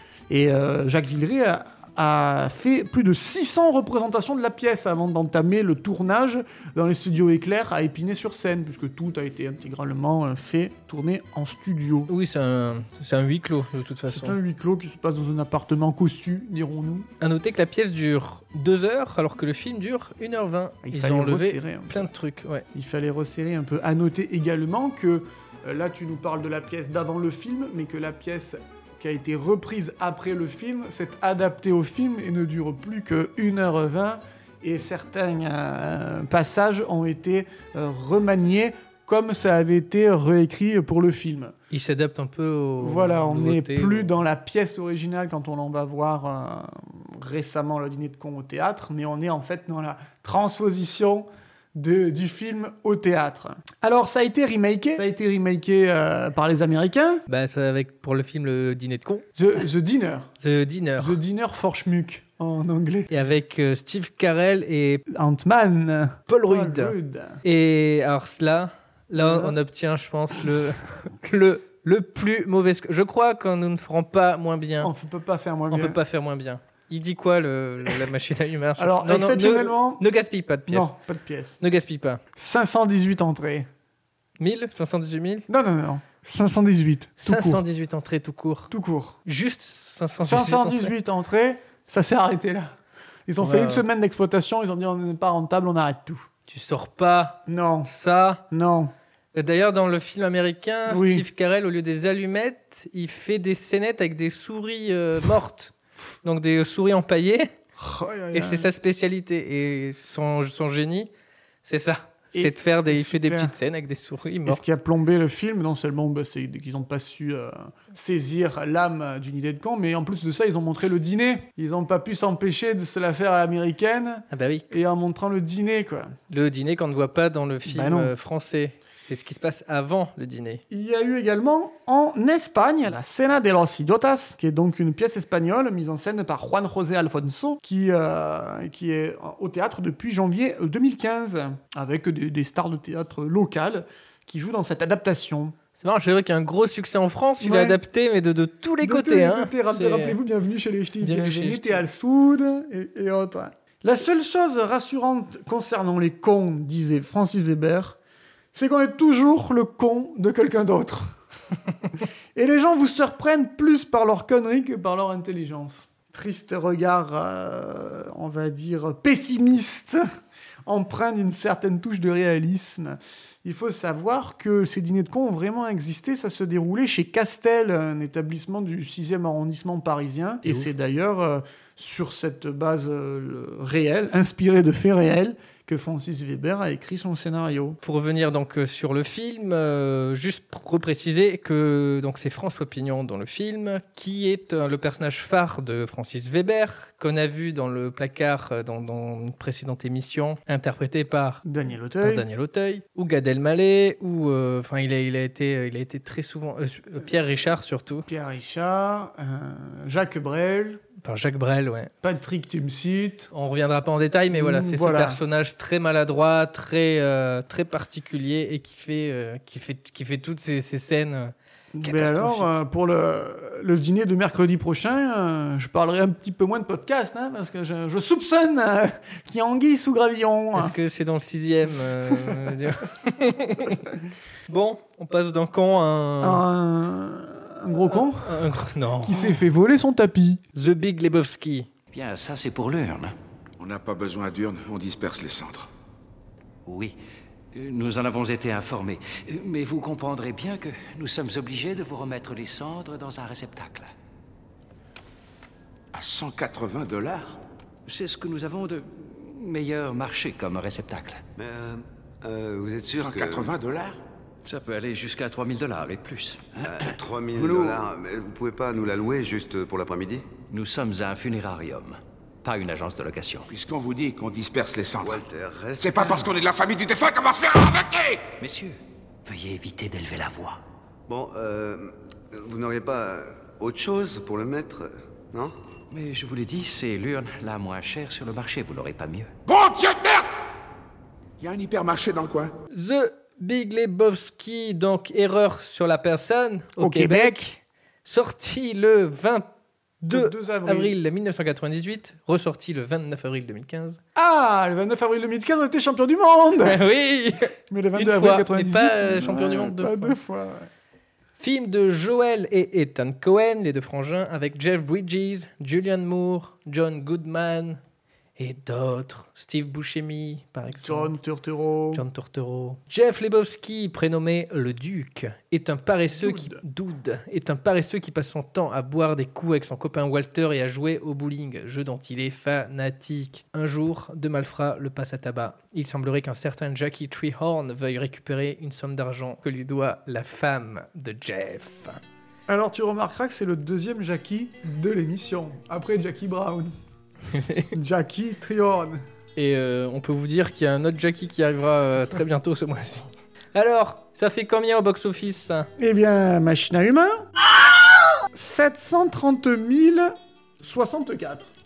Et euh, Jacques Villeray a, a fait plus de 600 représentations de la pièce avant d'entamer le tournage dans les studios Éclair à Épinay-sur-Seine, puisque tout a été intégralement euh, fait tourner en studio. Oui, c'est un, c'est un huis clos, de toute C'est un façon. huis clos qui se passe dans un appartement cossu, dirons-nous. À noter que la pièce dure 2 heures, alors que le film dure 1h20. Il Ils fallait ont enlevé resserrer un peu. plein de trucs, ouais. Il fallait resserrer un peu. À noter également que euh, là, tu nous parles de la pièce d'avant le film, mais que la pièce qui a été reprise après le film s'est adaptée au film et ne dure plus que 1h20. Et certains euh, passages ont été euh, remaniés comme ça avait été réécrit pour le film. Ils s'adaptent un peu au. Voilà, on n'est nouveautés, plus au- dans la pièce originale quand on en va voir euh, récemment le dîner de con au théâtre, mais on est en fait dans la transposition de- du film au théâtre. Alors ça a été remaké, ça a été remaké euh, par les Américains, Bah, c'est avec pour le film Le Dîner de con, The, The Dinner, The Dinner, The Dinner for Schmuck en anglais, et avec euh, Steve Carell et Ant-Man, Paul Rudd. Et alors cela, là, Voilà. on obtient, je pense, le le le plus mauvais. sc- Je crois qu'on nous ne ferons pas moins bien. On ne peut pas faire moins Hein. on Oh, bien. peut pas faire moins bien. Il dit quoi le, le- la machine à humeur sur- Alors Non, non, ne- exceptionnellement, ne, gaspille pas de pièces. non, pas de pièce. Ne gaspille pas. 518 entrées. 1000, 518 000, Non, non, non. 518. Tout court. 518 entrées tout court. Tout court. Juste 518. entrées. 518 entrées, ça s'est arrêté là. Ils ont Ouais, fait une ouais. semaine d'exploitation, ils ont dit on n'est pas rentable, on arrête tout. Tu sors pas Non, ça. non. Et D'ailleurs, dans le film américain, Oui. Steve Carell, au lieu des allumettes, il fait des scénettes avec des souris euh, mortes. Donc des souris empaillées. Oh, aïe, Et c'est aïe. sa spécialité. Et son, son génie, c'est ça. Et- C'est de faire des, il fait des super. petites scènes avec des souris Et ce mortes. qui a plombé le film, non seulement bah, c'est qu'ils n'ont pas su euh, saisir l'âme euh, d'une idée de camp, mais en plus de ça, ils ont montré le dîner. Ils n'ont pas pu s'empêcher de se la faire à l'américaine. Ah bah oui. Et en montrant le dîner, quoi. Le dîner qu'on ne voit pas dans le film non. euh, français. C'est ce qui se passe avant le dîner. Il y a eu également en Espagne la Cena de los Idiotas, qui est donc une pièce espagnole mise en scène par Juan José Alfonso, qui, euh, qui est au théâtre depuis janvier euh, 2015, avec des, des stars de théâtre locales qui jouent dans cette adaptation. C'est marrant, j'ai vu qu'il y a un gros succès en France. Il Ouais. est adapté, mais de, de tous les De côtés. tous les hein. côtés, rappelez- C'est- rappelez-vous, bienvenue chez les ch'tis, Bienvenue bienvenue, chez les t'es al Soud et, et autres. La seule chose rassurante concernant les cons, disait Francis Weber, c'est qu'on est toujours le con de quelqu'un d'autre. et les gens vous surprennent plus par leur connerie que par leur intelligence. Triste regard, euh, on va dire, pessimiste, empreint d'une certaine touche de réalisme. Il faut savoir que ces dîners de cons ont vraiment existé. Ça se déroulait chez Castel, un établissement du 6e arrondissement parisien. Et, Et où c'est d'ailleurs euh, sur cette base euh, réelle, inspirée de faits réels, que Francis Weber a écrit son scénario. Pour revenir donc euh, sur le film, euh, juste pour repréciser que donc c'est François Pignon dans le film qui est euh, le personnage phare de Francis Weber qu'on a vu dans le placard euh, dans, dans une précédente émission interprété par Daniel par Auteuil. Ah, Daniel Auteuil ou Gad Elmaleh ou euh, enfin il a il a été il a été très souvent euh, su- euh, Pierre Richard surtout Pierre Richard, euh, Jacques Brel, par Jacques Brel ouais. Patrick Timsit. On reviendra pas en détail mais voilà, Mm, c'est voilà. ce personnage très maladroit, très euh, très particulier et qui fait euh, qui fait qui fait toutes ces, ces scènes euh, Mais catastrophiques. alors, euh, pour le, le dîner de mercredi prochain, euh, je parlerai un petit peu moins de podcast, hein, parce que je, je soupçonne euh, qu'il y a anguille sous gravillon. hein. Est-ce que c'est dans le sixième euh, je veux dire Bon, on passe d'un con à un... Un, un gros con un gros- Non. Oh. qui s'est fait voler son tapis. The Big Lebowski. Bien, ça c'est pour l'urne. On n'a pas besoin d'urne, on disperse les cendres. Oui, euh, nous en avons été informés. Euh, Mais vous comprendrez bien que nous sommes obligés de vous remettre les cendres dans un réceptacle. À 180 dollars C'est ce que nous avons de meilleur marché comme réceptacle. Mais vous êtes sûr 180 dollars Ça peut aller jusqu'à 3000 dollars et plus. 3000 Nous- dollars, mais vous pouvez pas nous la louer juste pour l'après-midi Nous sommes à un funérarium, pas une agence de location. Puisqu'on vous dit qu'on disperse les cendres. reste- C'est pas parce qu'on est de la famille du défunt qu'on va se faire arnaquer Messieurs, veuillez éviter d'élever la voix. Bon, euh, vous n'auriez pas autre chose pour le mettre, non Mais je vous l'ai dit, c'est l'urne la moins chère sur le marché, vous l'aurez pas mieux. Bon Dieu de merde Il y a un hypermarché dans le coin. The Big Lebowski, donc erreur sur la personne au, Au Québec. Québec. sorti le 22 Le 2 avril. avril 1998, ressorti le 29 avril 2015. Ah, le 29 avril 2015, on était champion du monde Ah oui Mais le 22 Une avril fois, 98, et pas, euh, champion du ouais, monde deux pas fois. deux fois. ouais. Film de Joel et Ethan Cohen, les deux frangins, avec Jeff Bridges, Julian Moore, John Goodman et d'autres. Steve Buscemi, par exemple. John Turturro. John Turturro. Jeff Lebowski, prénommé le Duc, est un paresseux qui Dude, est un paresseux qui passe son temps à boire des coups avec son copain Walter et à jouer au bowling, jeu dont il est fanatique. Un jour, de malfrats le passe à tabac. Il semblerait qu'un certain Jackie Treehorn veuille récupérer une somme d'argent que lui doit la femme de Jeff. Alors tu remarqueras que c'est le deuxième Jackie de l'émission, après Jackie Brown. Jackie Triorn. Et euh, on peut vous dire qu'il y a un autre Jackie qui arrivera euh, très bientôt ce mois-ci. Alors, ça fait combien au box-office ça Eh bien, machine à humain. 730 064.